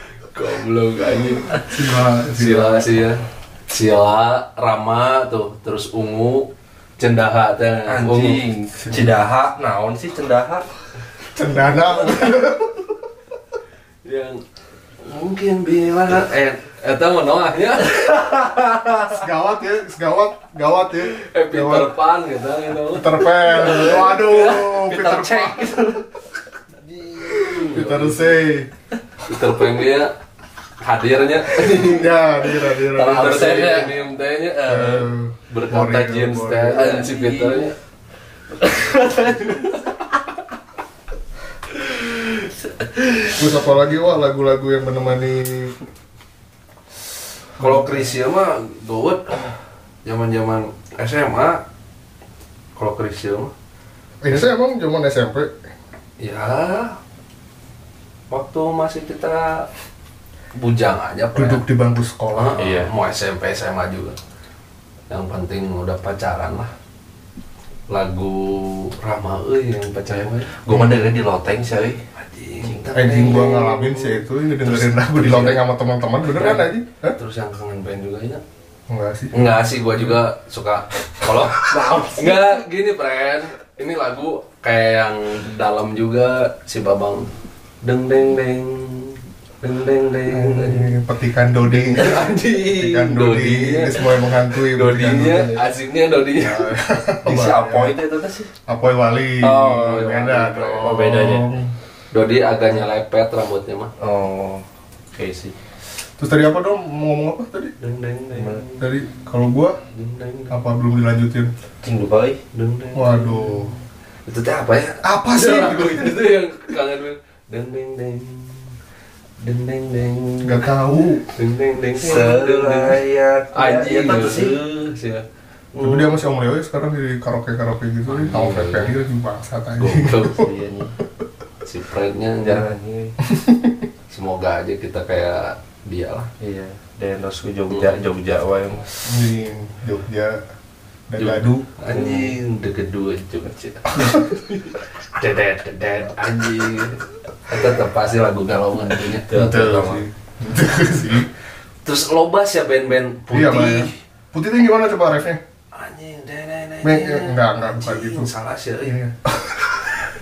goblok anjing Sila, sila sih ya sila Rama tuh terus ungu cendaha teh ungu anjing cidaha naon sih cendaha Cendana. yang mungkin bila eh eta mah noah ya Segawat ya, segawat, gawat ya. eh Peter Pan gitu gitu Peter Pan. Waduh, Peter Cek. Pan. Peter C. Peter Pan dia hadirnya Ya, dira, dira. Tanah Peter absen ya. Pan tehnya eh, berkata Boring, James boring. Teh dan si Peternya Terus apa lagi wah lagu-lagu yang menemani Kalau Krisya mah gowet zaman-zaman SMA. Kalau Krisya mah Eh, ini saya emang zaman SMP ya waktu masih kita bujang aja Pre. duduk di bangku sekolah Ah, Iya. mau SMP SMA juga yang penting udah pacaran lah lagu Rama euy yang pacaran euy. Gue mah dengerin di loteng sih, euy. anjing anjing gua ngalamin sih itu ini dengerin lagu di loteng sama teman-teman bener kan anjing Hah? terus yang kangen band juga ya enggak sih Enggak sih, gua juga suka kalau enggak gini, friend. Ini lagu kayak yang dalam juga si Babang. Deng deng deng. Deng deng deng. Anjing, petikan Dodi petikan Anjing, Dodi Dodinya. ini semua gitu. yang menghantui Anu petikan Dodinya, Dodi. asiknya Dodinya. Di si Apoy itu teh sih. Apoy Wali Oh, Apoy beda Wali. dong Oh, bedanya. Dodi agak nyelepet rambutnya mah. Oh, oke sih. terus tadi apa dong mau ngomong apa tadi Deng deng deng. tadi kalau gua Deng deng deng. apa belum dilanjutin Ting lupa euy. Deng deng. waduh Itu teh apa ya? apa sih itu yang kangen banget. Deng deng deng. Deng deng deng. nggak tahu Deng deng deng. Selayaknya Ah, iya, Anjing Eta Iya, Oh, tuh sih. sih. tapi dia masih om Leo ya sekarang di karaoke karaoke gitu nih tahu VPN gitu di bangsa tadi Goblok sih. Iya, anjing. Si Frednya Jangan Iya. anjir. anjing, euy. Semoga aja kita kayak dia lah. Iya, Denos ke Jogja, Jogja wae. di Jogja dan Dadu Iya. Anjing degedul Jogja. Dedet dedet anjing. Itu tetap pasti lagu galau nantinya. Betul sih Betul sih Terus loba sih ya band-band iya putih. Maya putih itu gimana coba refnya Anjing dedet dedet. Mek, eh, enggak, enggak, bukan Anjing, gitu. Salah sih. eh. Iya.